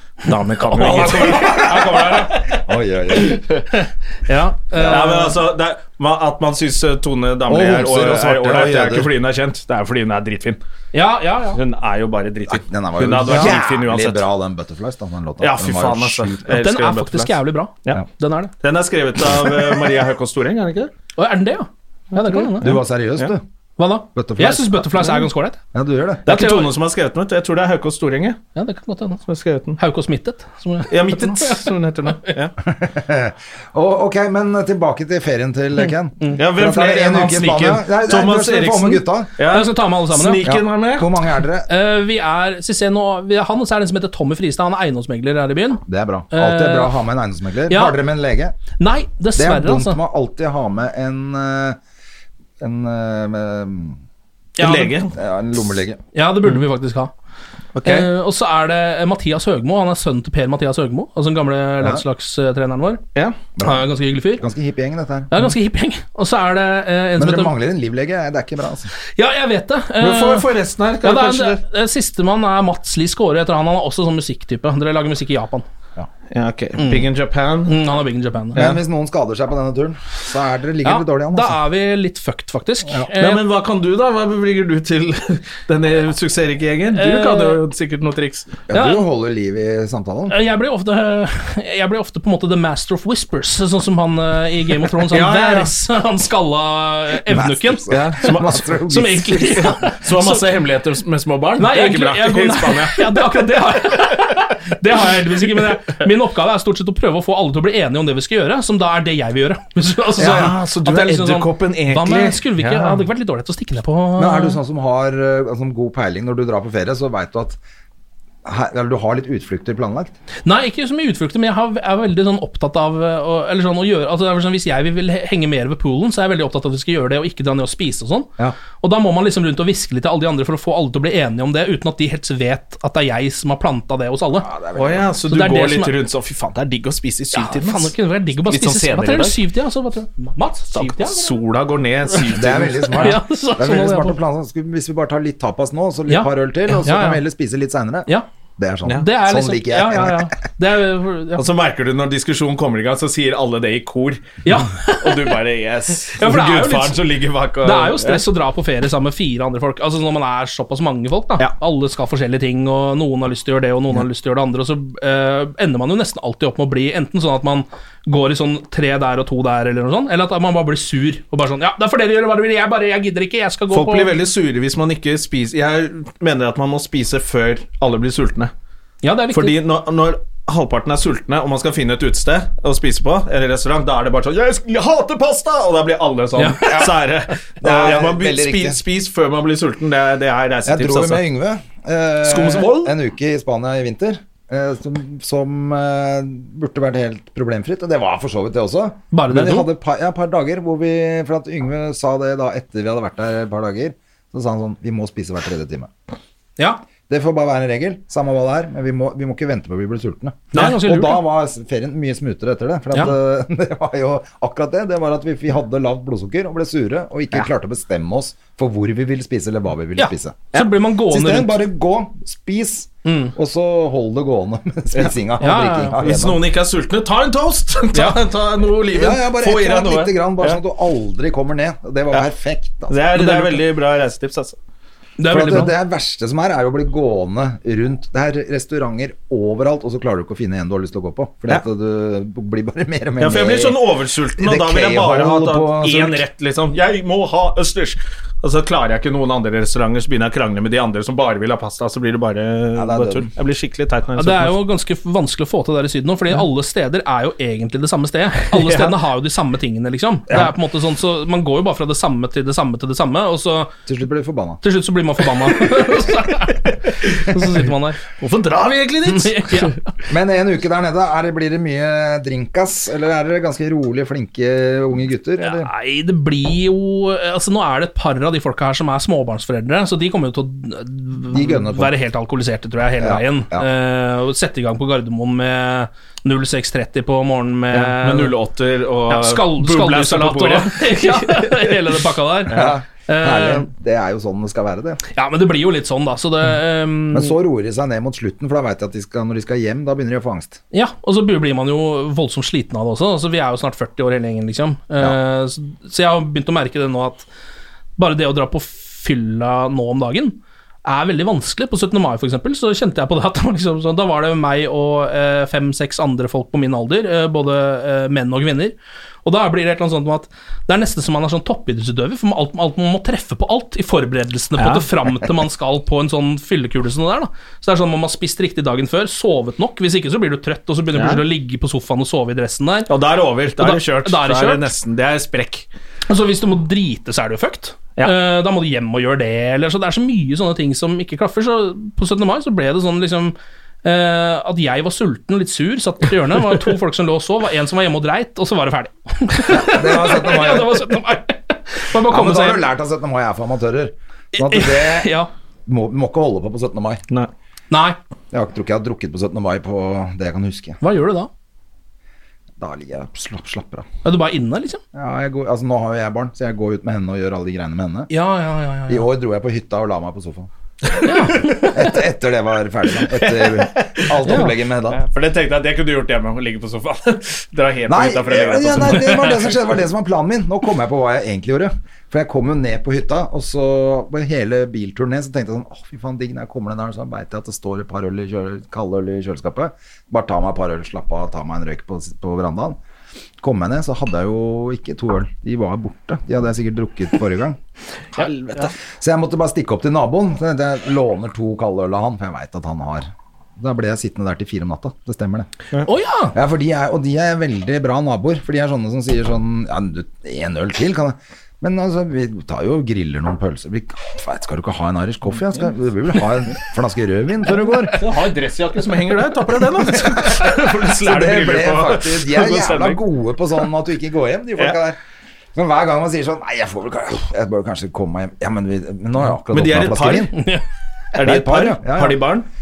Damer kan jo ingenting. Oi, oi, oi. ja, eh, Ja, men altså, det er, ma- at man syns Tone Damli Og er homser og ålreit, svarte er, og ålreit, det er jøder. ikke fordi hun er kjent, det er fordi hun er dritfin. ja, ja, ja. Hun er jo bare dritfin. Den her var Hun jo hadde vært dritfin jævlig uansett. bra, den Butterflies, da, den låta. Ja, Den fy var jo faen, altså. sjukt bra. Jeg elsker Den er Butterflies. faktisk jævlig bra. Ja. Den er det. Den er skrevet av eh, Maria Høkås Storeng, er den ikke det? Å, er den det, ja? Ja, det kan Du hende. var seriøs, du. Hva da? Butterflies. Jeg syns Butterflies er ganske ålreit. Ja, du gjør det. Det er ikke Tone som har skrevet den, vet du. Jeg tror det er Høkås Storeng jeg, Ja, det kan godt hende. som har skrevet den. Haukås Mittet. som- Ja, Mittet, som hun heter nå. Ja, Og, ok, men tilbake til ferien til Ken. Mm. ja hvem For at det flere er en enn han uke i Spania. Nei, nei, sniken? nå Thomas skal vi få med gutta. sånn Eriksen. Ja. Jeg skal ta med alle sammen, ja. Sniken er med. Hvor mange er dere? Eh, vi er Ciceno, vi er han, og så er det en som heter Tommy Fristad. Han er eiendomsmegler her i byen. Det er bra. Alltid Eh, bra å ha med en eiendomsmegler. ja. Har dere med en lege? Nei, Det dessverre, er dumt altså. med å alltid ha med en eh, en, eh, med- Ja, det- Lege. ja, en lommelege. Ja, det burde Mm. vi faktisk ha. Eh, og så er det Mathias Høgmo. Han er sønnen til Per Mathias Høgmo, altså den gamle landslagstreneren vår. Ja. Han er en ganske hyggelig fyr. Ganske hipp gjeng, dette her. Ja, ganske hipp gjeng. Og så er det eh, Men en som dere heter mangler en livlege. Det er ikke bra, altså. Ja, jeg vet det. Eh, Men for, for resten her ja, kan det kanskje er, det- Sistemann er Mats Lie Skåre. Heter han. han er også sånn musikktype. Dere lager musikk i Japan. Ja, ok. Big in Japan. Mm, han er big in Japan. Men hvis noen skader seg på denne turen, så er dere ligger Ja, dere dårlig an. da Altså. er vi litt fucked, faktisk. Eh, Nei, men hva kan du, da? Hva bevilger du til denne suksessrike gjengen? Du Eh, kan jo sikkert noen triks. Ja, ja. du holder liv i samtalen. Eh, Jeg blir, ofte, jeg blir ofte på en måte The Master of Whispers, sånn som han eh, i Game of Thrones. Han, Ja, ja, ja. Varys, han skalla evnukken. Ja. Master of Som Beast. egentlig Som har masse hemmeligheter med små barn? Nei, det er egentlig- ikke bra jeg- i Spania. Ja, det, akkurat det har jeg. Det har jeg heldigvis ikke, men jeg, min oppgave er stort sett å prøve å få alle til å bli enige om det vi skal gjøre, som da er det jeg vil gjøre. Hvis du- altså, Ja, så du at det er liksom sånn, edderkoppen Hva med, egentlig? skulle vi ikke, Ja. Hadde ikke vært litt ålreit å stikke ned på Men er du sånn som har eh, altså, god peiling når du drar på ferie, så veit du at her, eller du har litt utflukter planlagt? Nei, ikke så mye utflukter, men jeg har, er veldig sånn opptatt av eh, å, eller sånn, å gjøre, altså, det er vel sånn, Hvis jeg vil- vil henge mer ved poolen, så er jeg veldig opptatt av at vi skal gjøre det, og ikke dra ned og spise og sånn. Ja. Og da må man liksom rundt og hviske litt til alle de andre for å få alle til å bli enige om det, uten at de helt vet at det er jeg som har planta det hos alle. Ja, Å ja, så, Så du det er går det som litt er- rundt sånn Fy faen, det er digg å spise i syvtiden. faen, det ass. kunne vært digg å bare Litt sånn spise senere Hva i trenger dag. du syvtida? Altså, hva trenger du? Mats? Syvtida? eller? Sola går ned syvtiden. Det er veldig smart. Ja, det er så- sånn veldig hadde jeg smart å på. planlegge. Skal- Hvis vi bare tar litt tapas nå, så litt Ja. par øl til, og så Ja, ja. kan vi heller spise litt seinere. Ja. Det er sånn. Det er sånn liksom liker jeg. Ja, ja, ja. Det er, ja. Og så merker du når diskusjonen kommer i gang, så sier alle det i kor. Ja. Og du bare yes. Ja, for det er jo litt- Gudfaren som ligger bak og Det er jo stress å dra på ferie sammen med fire andre folk. Altså Når man er såpass mange folk, da. Ja. Alle skal forskjellige ting, og noen har lyst til å gjøre det, og noen har lyst til å gjøre det andre. Og så eh, ender man jo nesten alltid opp med å bli enten sånn at man går i sånn tre der og to der, eller noe sånt, eller at man bare blir sur og bare sånn Ja, da får dere gjøre hva dere vil, jeg bare Jeg gidder ikke, jeg skal gå Folk på blir veldig sure hvis man ikke spiser Jeg mener at man må spise før alle blir sultne. Ja, det er viktig. Fordi når, når halvparten er sultne, og man skal finne et utested å spise på, eller restaurant, da er det bare sånn 'Jeg sk- hater pasta!' Og da blir alle sånn Ja. sære. Det er Ja, man blir- veldig spis, riktig. spis før man blir sulten. Det, er- det er Jeg reisetips, dro jo med altså. Yngve Skomsvold? eh, en uke i Spania i vinter. eh, Som, som eh, burde vært helt problemfritt, og det var for så vidt det også. Bare Men dere vi to? hadde et par, ja, et par dager hvor vi For at Yngve sa det da etter vi hadde vært der et par dager. Så sa han sånn Vi må spise hver tredje time. Ja. Det får bare være en regel, samme hva det er, men vi må, vi må ikke vente på at vi blir sultne. Det er ganske og lurt, da da. var ferien mye smutere etter det. For at, eh, det var jo akkurat det. Det var at vi, vi hadde lavt blodsukker og ble sure og ikke klarte å bestemme oss for hvor vi ville spise eller hva vi ville ja. spise. Så blir man gående System, rundt. bare gå, spis, Mm. og så hold det gående med spisinga og Ja, ja, ja. drikkinga. Hvis gjennom. noen ikke er sultne, ta en toast! Ta, ta noe oliven. ja, ja, bare Få i et deg eller noe. annet lite grann, bare Ja. sånn at du aldri kommer ned. Det var perfekt. Altså. Det er, Men det det er er veldig bra reisetips, altså. Det er For at veldig det, bra. det er verste som er, er jo å bli gående rundt Det er restauranter overalt, og så klarer du ikke å finne en du har lyst til å gå på. Fordi Ja. at du blir bare mer og mer Ja, for jeg blir med i- sånn oversulten, i og det da vil jeg bare ha K-hole tatt på altså. én sult. rett, liksom. Jeg må ha østers! Og så klarer jeg ikke noen andre restauranter, så begynner jeg å krangle med de andre som bare vil ha pasta, så blir det bare, det er bare tull. døden. Jeg blir skikkelig teit når Ja, jeg det er er sulten. jo ganske vanskelig å få til der i Syden nå, fordi alle steder er jo egentlig det samme stedet. Alle stedene har jo de samme tingene, liksom. Det er på en måte sånn, så Man går jo bare fra det samme til det samme til det samme, og så Til slutt blir du forbanna. til slutt så blir man forbanna. og så og så sitter man der. Hvorfor drar vi egentlig dit? Ja. Men en uke der nede, er det, blir det mye drinkas? Eller er dere ganske rolige, flinke unge gutter? Eller? Nei, det blir jo Altså Nå er det et par av de folka her som er småbarnsforeldre, så de kommer jo til å øh, De gønner på. være helt alkoholiserte, tror jeg, hele Ja, veien. ja. Eh, og sette i gang på Gardermoen med 06.30 på morgenen med Med 08-er og ja, skal, bubblausa på skalldyrssalat bordet. og ja, hele den pakka der. Ja. Eh, Herlig. Det er jo sånn det skal være, det. ja, men det blir jo litt sånn, da. Så det, ehm, Men så roer de seg ned mot slutten, for da veit de at de skal, når de skal hjem, da begynner de å få angst. ja, og så blir man jo voldsomt sliten av det også. Altså, vi er jo snart 40 år hele gjengen, liksom. Eh, så, så jeg har begynt å merke det nå at bare det å dra på fylla nå om dagen er veldig vanskelig. På 17. mai, for eksempel, så kjente jeg på det at det var liksom sånn, da var det meg og eh, fem-seks andre folk på min alder, eh, både eh, menn og kvinner. Og da blir det et eller annet sånt med at det er nesten som man er sånn toppidrettsutøver, for man, alt, alt, man må treffe på alt i forberedelsene på det fram til man skal på en sånn fyllekule som det der. da. Så det er sånn man har spist riktig dagen før, sovet nok, hvis ikke så blir du trøtt, og så begynner du plutselig å ligge på sofaen og sove i dressen der. Og da er det over. Da Og er da- det kjørt. da er Da er det kjørt. det nesten Det er sprekk. Altså Hvis du må drite, så er du fucked. Ja. Eh, da må du hjem og gjøre det. Eller, så Det er så mye sånne ting som ikke klaffer. Så På 17. mai så ble det sånn liksom eh, at jeg var sulten, litt sur, satt borti hjørnet. Det var to folk som lå og sov, var en som var hjemme og dreit, og så var det ferdig. Det var 17. mai. ja, det var 17. mai. Man må Ja, men komme da seg har du hjem. lært at 17. mai er for amatører. Sånn at det Ja. må, må ikke holde på på 17. mai. Nei, Jeg har- tror ikke jeg har drukket på 17. mai på det jeg kan huske. hva gjør du da? Da ligger jeg og slapp, slapper av. Er du bare inne, liksom? Ja, jeg går, altså Nå har jo jeg barn, så jeg går ut med henne og gjør alle de greiene med henne. Ja, ja, ja. ja, I ja. år dro jeg på hytta og la meg på sofaen. etter, etter det var ferdig. da. Etter alt opplegget med Hedda. For det tenkte jeg at det kunne du gjort hjemme. Å ligge på sofaen. Dra helt på Nei, hytta for å legge deg ja, på nei, sofaen. det var det som skjedde, det var det som var planen min. Nå kom jeg på hva jeg egentlig gjorde. For jeg kom jo ned på hytta, og så på hele bilturen ned så tenkte jeg sånn Å, fy faen, digg når jeg kommer ned der, så veit jeg at det står et par øl i kjøle, kalde øl i kjøleskapet. Bare ta meg et par øl, slapp av, ta meg en røyk på, på verandaen. Kom jeg ned, så hadde jeg jo ikke to øl. De var borte. De hadde jeg sikkert drukket forrige gang. Så jeg måtte bare stikke opp til naboen. Så tenkte Jeg låner to kalde øl av han, for jeg veit at han har Da ble jeg sittende der til fire om natta. Det stemmer, det. Å ja! Ja, for de er, og de er veldig bra naboer. For de er sånne som sier sånn Ja, du, en øl til, kan jeg Men altså, vi tar jo og griller noen pølser. Vi, Feit, skal du ikke ha en Irish coffee? ja? Skal, du vil vel ha en flaske rødvin før du går? Du har en dressjakke liksom. som henger der. Ta på deg den, da. For du Så slår det briller ble på- faktisk De er på jævla stemning. gode på sånn at du ikke går hjem, de folka der. Men hver gang man sier sånn Nei, jeg, får vel, ka- jeg bør kanskje komme meg hjem. Ja, men, vi, men nå har jeg akkurat Men de er åpnet et en par? flaske vin. Er de et par? ja. Ja, ja. Har de barn?